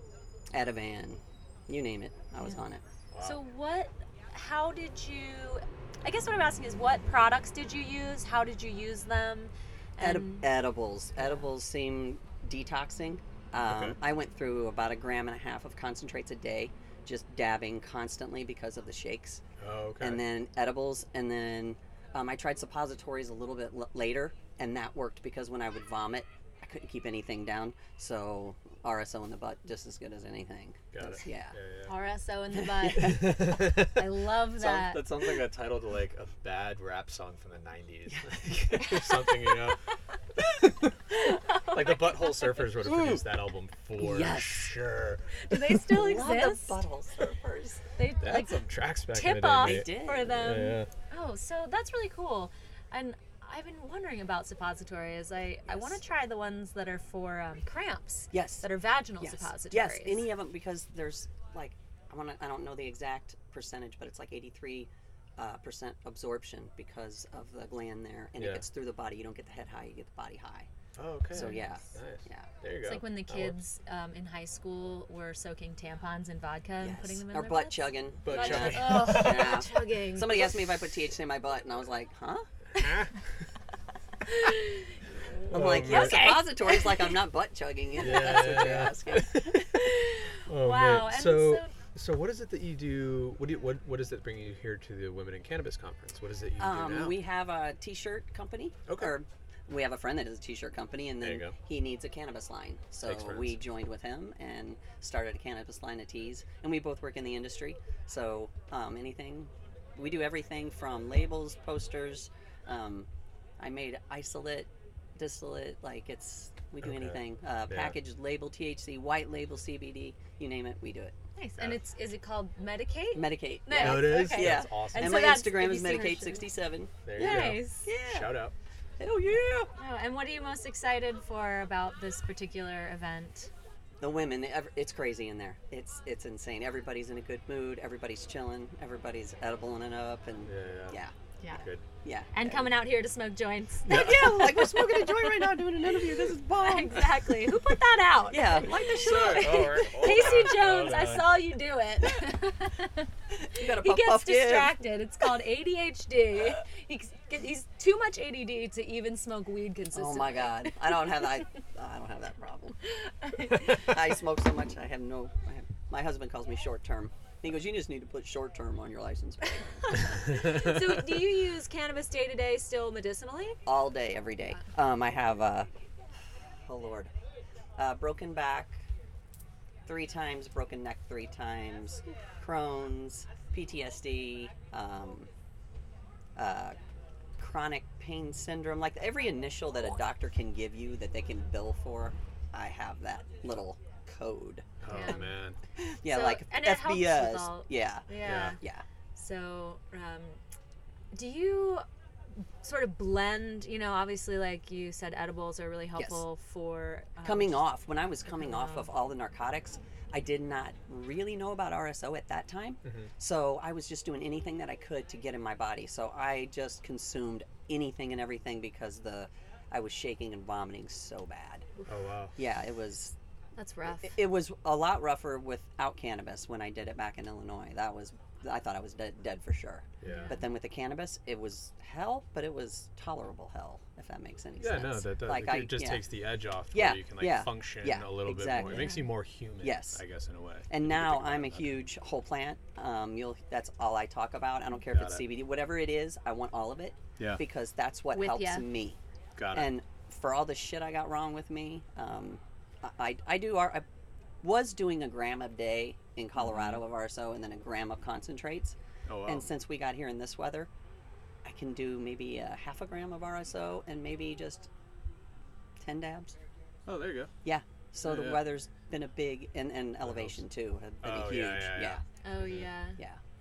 Ativan, you name it, I was on it. So what? How did you? I guess what I'm asking is, what products did you use? How did you use them? Edi- And edibles. Edibles seem detoxing. Um, Okay. I went through about a gram and a half of concentrates a day, just dabbing constantly because of the shakes. Oh, okay. And then edibles, and then um, I tried suppositories a little bit l- later, and that worked because when I would vomit, I couldn't keep anything down. So RSO in the butt, just as good as anything. Got it. Yeah. RSO in the butt. I love that. that sounds like a title to like a bad rap song from the '90s, or something, you know. like the Butthole Surfers would have produced that album for Yes. sure. Do they still Love the exist? butthole surfers. They That's like some tracks back in the tip day. off mate. did. for them. Yeah, Oh, so that's really cool. And I've been wondering about suppositories. I I want to Yes. try the ones that are for um, cramps. Yes. That are vaginal yes. suppositories. Yes, any of them because there's like I want to I don't know the exact percentage, but it's like 83 uh, percent absorption because of the gland there, and Yeah. it gets through the body. You don't get the head high, you get the body high. Oh, okay. So yeah, Nice. yeah. There you go. It's like when the That works. kids um, in high school were soaking tampons in vodka and Yes. putting them in or their butt butts. chugging. Butt Butt chugging. chug- Oh, Yeah. butt chugging. Somebody asked me if I put THC in my butt, and I was like, huh? I'm Oh, like, man. yes, Okay. suppositories, like I'm not butt chugging it. Yeah, That's what yeah, you're yeah. asking. Oh, Wow, man. and So, so- so what is it that you do? What do you, what what is it bringing you here to the Women in Cannabis Conference? What is it you do now? Um, we have a t-shirt company. Okay. Or we have a friend that has a t-shirt company, and There then you go. he needs a cannabis line. So Makes sense. we joined with him and started a cannabis line of teas. And we both work in the industry, so um, anything we do everything from labels, posters. Um, I made isolate, distillate. Like it's we do Okay. anything. Uh, Yeah. Packaged label THC, white label CBD. You name it, we do it. Nice. And it's is it called Medicate? Medicate. No, Oh, it is. okay. Yeah. That's awesome. And, And so my that's- Instagram have is you seen her show? Medicate67. there you Nice. Yeah. go. Shout out. Hell yeah. Oh, and what are you most excited for about this particular event? the women they ev- it's crazy in there it's it's insane everybody's in a good mood everybody's chilling everybody's edibling it up and Yeah, yeah. yeah Yeah. Good. yeah And coming out here to smoke joints. yeah, like we're smoking a joint right now doing an interview this is bomb exactly. Who put that out? yeah light the shit up Oh, Casey Jones, I saw you do it. you gotta he puff, gets puff, give. distracted. It's called ADHD. He, he's too much ADD to even smoke weed consistently. oh my god i don't have that i don't have that problem i smoke so much i have no I have, my husband calls me short term he goes you just need to put short term on your license plate." so, do you use cannabis day to day still medicinally? all day every day um i have uh oh lord uh, broken back three times, broken neck three times, Crohn's, PTSD, um, uh, chronic pain syndrome. Like every initial that a doctor can give you that they can bill for, I have that little code. Oh Yeah. man. Yeah, So- like and it helps with FBS. all- Yeah, Yeah. yeah. So, um, do you sort of blend? You know, obviously, like you said, edibles are really helpful for um, coming off when i was coming off of all the narcotics i did not really know about rso at that time Mm-hmm. so i was just doing anything that i could to get in my body so i just consumed anything and everything because the i was shaking and vomiting so bad Oh wow. yeah it was That's rough. it, it was a lot rougher without cannabis when i did it back in illinois that was i thought i was dead, dead for sure Yeah. but then with the cannabis it was hell but it was tolerable hell if that makes any Yeah, sense no, that does. Like Like I- it just yeah. takes the edge off to Yeah, where you can like yeah, function yeah, a little bit more. exactly. It makes you more human. Yes. I guess in a way. And now I'm a human. huge whole plant. Um, you'll that's all I talk about. I don't care if Got it's it. CBD, whatever it is. I want all of it Yeah. because that's what With helps ya. me. Got it. And for all the shit I got wrong with me, um, I- I I do R- I was doing a gram a day in Colorado of RSO and then a gram of concentrates. Mm-hmm. oh wow. And since we got here in this weather, I can do maybe a half a gram of RSO and maybe just ten dabs. oh, there you go. Yeah. So Yeah, the yeah. weather's been a big and, and elevation too have been Oh, a yeah, huge yeah, yeah. oh yeah. yeah. yeah.